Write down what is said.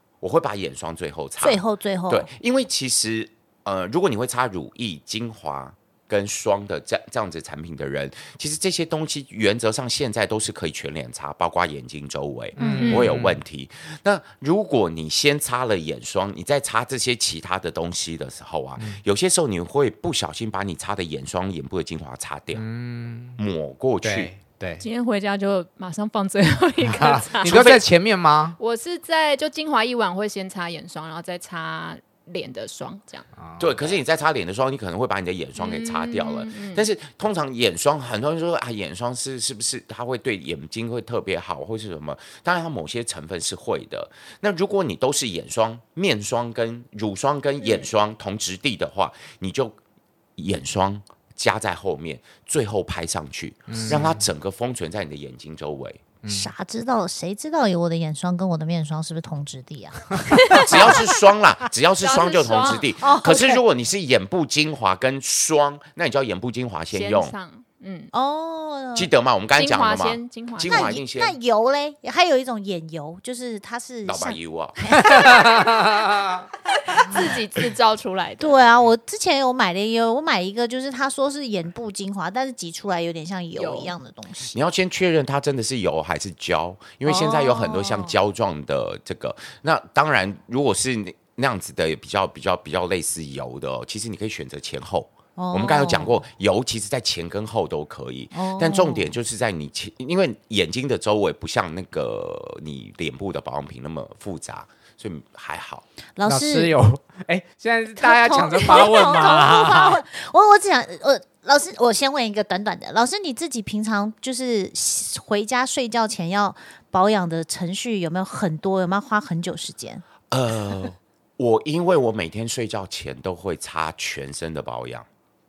我会把眼霜最后擦，最后最后，对，因为其实呃，如果你会擦乳液、精华。跟霜的这这样子产品的人，其实这些东西原则上现在都是可以全脸擦，包括眼睛周围，嗯嗯不会有问题。那如果你先擦了眼霜，你再擦这些其他的东西的时候啊，有些时候你会不小心把你擦的眼霜、眼部的精华擦掉，抹过去对。对，今天回家就马上放最后 一个 擦你。都在前面吗？我是在就精华一晚会先擦眼霜，然后再擦脸的霜，这样。对，可是你在擦脸的时候，你可能会把你的眼霜给擦掉了。但是通常眼霜，很多人说啊，眼霜是是不是它会对眼睛会特别好，或是什么？当然，它某些成分是会的。那如果你都是眼霜、面霜跟乳霜跟眼霜同质地的话，你就眼霜加在后面，最后拍上去，让它整个封存在你的眼睛周围。 傻知道谁知道有我的眼霜跟我的面霜是不是同质地 啊？只要是霜啦，只要是霜就同质地。霜哦可是 OK 如果你是眼部精华跟霜，那你就要眼部精华先用。上，嗯，哦，记得吗？我们刚才精讲了华嘛，先，精华精先。华那一定也先那油嘞，还有一种眼油，就是它是老白像油啊， 自己制造出来的。对啊，我之前有买了一个，我买一个就是他说是眼部精华，但是挤出来有点像油油一样的东西。你要先确认它真的是油还是胶，因为现在有很多像胶状的这个。那当然，如果是那那样子的，比较比较比较类似油的、哦，其实你可以选择前后。哦哦我们刚才有讲过，油其实在前跟后都可以，哦但重点就是在你前，因为眼睛的周围不像那个你脸部的保养品那么复杂，所以还好。老老师师 有哎，现在是大家抢着发问同同步吗？发 问我我只想，呃，老师，我先问一个短短的。老师，你自己平常就是回家睡觉前要保养的程序有没有很多？有没有花很久时间？呃，我因为我每天睡觉前都会擦全身的保养。